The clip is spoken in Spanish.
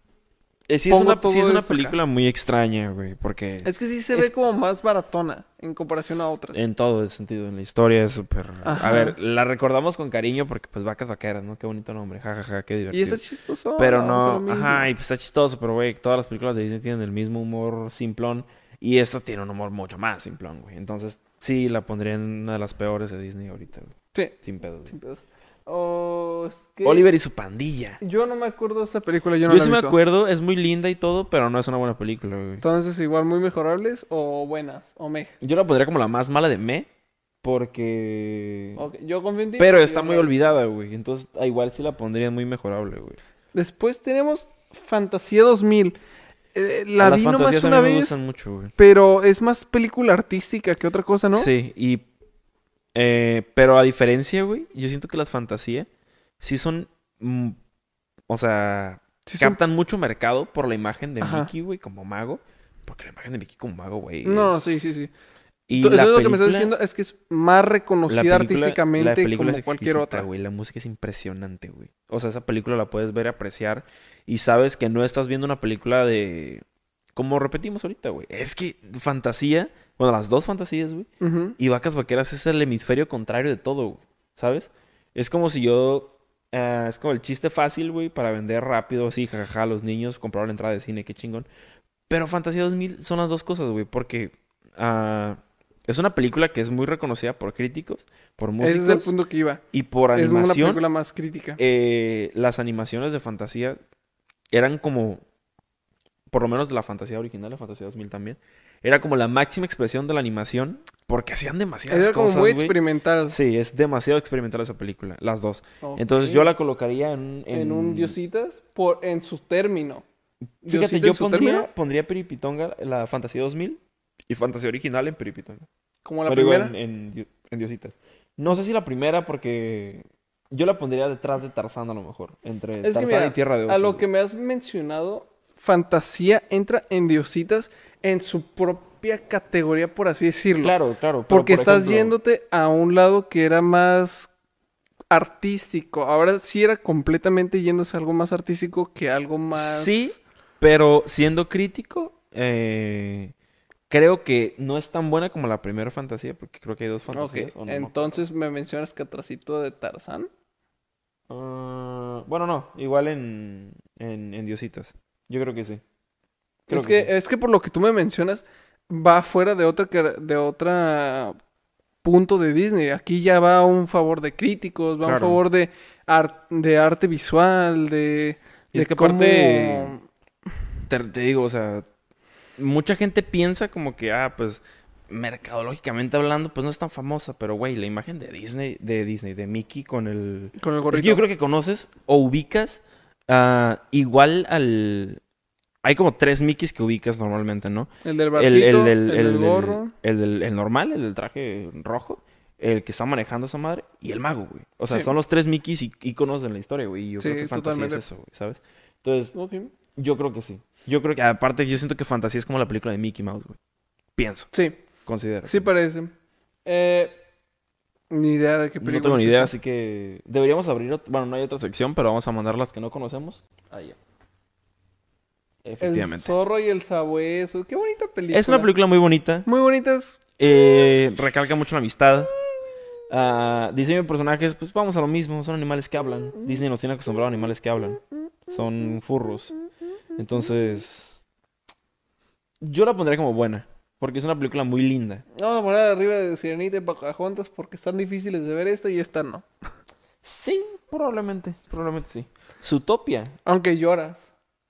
Eh, sí es pongo una, sí todo es una esto acá. película muy extraña, güey. Porque Es que sí se Es- ve como más baratona en comparación a otras. en todo el sentido, en la historia es súper... A Pues Ajá. ver, la recordamos con cariño porque pues vacas vaqueras, ¿no? Qué bonito nombre. jajaja, qué Y divertido. está chistoso. Pero vamos a lo no, mismo. ajá, y pues está chistoso, pero güey, todas las películas de Disney tienen el mismo humor simplón y esta tiene un humor mucho más simplón, güey. Entonces, sí, la pondría en una de las peores de Disney ahorita, güey. Sí. Sin pedo. güey. sin pedos. O, es que Oliver y su pandilla. Yo no me acuerdo de esta película, yo Yo, no la sí he me visto. acuerdo, es muy linda y todo, pero no es una buena película, güey. Entonces, igual muy mejorables o buenas o mej. Yo la pondría como la más mala de me porque Ok, Yo confío en ti. pero porque está yo muy no la he visto. olvidada, güey. Entonces, ah, igual sí la pondría muy mejorable, güey. Después tenemos Fantasía 2000. Eh, la Las vi nomás fantasías una a mí me vez, gustan mucho, güey. pero es más película artística que otra cosa, ¿no? Sí, y. eh, pero a diferencia, güey, yo siento que las fantasías sí son. mm, o sea, Sí, son- captan mucho mercado por la imagen de Ajá. Mickey, güey, como mago. Porque la imagen de Mickey como mago, güey. No, es- sí, sí, sí. Y Tú- la entonces, película, lo que me estás diciendo es que es más la reconocida película- artísticamente la película como es cualquier exquisita, otra. güey. La música es impresionante, güey. O sea, esa película la puedes ver, apreciar. Y sabes que no estás viendo una película de. Como repetimos ahorita, güey. Es que fantasía. Bueno, las dos fantasías, güey. Ujú. Y vacas vaqueras es el hemisferio contrario de todo, güey, ¿Sabes? Es como si yo Ah, es como el chiste fácil, güey, para vender rápido, así, jajaja, los niños compraron la entrada de cine, qué chingón. Pero Fantasía 2000 son las dos cosas, güey, porque ah, es una película que es muy reconocida por críticos, por Ese es el músicos punto que iba. y por Es una animación. película más crítica. eh, las animaciones de fantasía eran como, por lo menos de la fantasía original, la fantasía 2000 también, era como la máxima expresión de la animación porque hacían demasiadas Era como cosas, muy güey. experimental. Sí, es demasiado experimental esa película, las dos. Ok. Entonces yo la colocaría en... en, un diositas por en su término. Fíjate, Diosito yo en su término, pondría, pondría Peripitonga, la fantasía 2000 y fantasía original en Peripitonga. como la Pero digo, primera. en, en Dio- en Diositas. No sé si la primera porque yo la pondría detrás de Tarzán a lo mejor, entre es que Tarzán mira, y Tierra de Osos. a lo güey. que me has mencionado, fantasía entra en diositas en su propia categoría por así decirlo. Claro, claro. pero, Porque por estás ejemplo, yéndote a un lado que era más artístico. Ahora sí era completamente yéndose a algo más artístico que algo más. Sí, pero siendo crítico, eh, creo que no es tan buena como la primera fantasía, porque creo que hay dos Ok, fantasías. o Pues, no me acuerdo. entonces me mencionas Catracito de Tarzán. Ah, bueno, no, igual en, en, en Diositas. Yo creo que sí. Creo es que, sí. es que por lo que tú me mencionas, va fuera de otra, que- de otra punto de Disney. Aquí ya va un favor de críticos, va un Claro. favor de, ar- de arte visual, de, Y de es que aparte- cómo- Te, te digo, o sea, mucha gente piensa como que, ah, pues, mercadológicamente hablando, pues no es tan famosa, pero güey, la imagen de Disney, de Disney, de Mickey con el... con el gorrito. Es que yo creo que conoces o ubicas ah, igual al... Hay como tres Mickeys que ubicas normalmente, ¿no? El del barquito, El, el, el del, del el del- gorro. el del- el normal, el del traje rojo, el que está manejando esa madre y el mago, güey. O sea, Sí. son los tres Mickeys í- íconos de la historia, güey. Y yo Sí, creo que fantasía totalmente. es eso, güey, ¿sabes? Entonces, Ok. yo creo que sí. Yo creo que, aparte, yo siento que fantasía es como la película de Mickey Mouse, güey. Pienso, Sí, considero. sí parece. Eh, ni idea de qué película. no tengo ni es idea, esta. así que deberíamos abrir. ot- Bueno, no hay otra sección, pero vamos a mandar las que no conocemos. Ahí. El Efectivamente. zorro y el sabueso. Qué bonita película. Es una película muy bonita. Muy bonitas. Eh, recalca mucho la amistad. Ah, diseño de personajes, pues vamos a lo mismo. Son animales que hablan. Disney nos tiene acostumbrado a animales que hablan. Son furros. Entonces, yo la pondré como buena. Porque es una película muy linda. Vamos a poner arriba de Sirenita y Pocahontas porque están difíciles de ver esta y esta no. Sí, probablemente. Probablemente sí. Zootopia. Aunque lloras.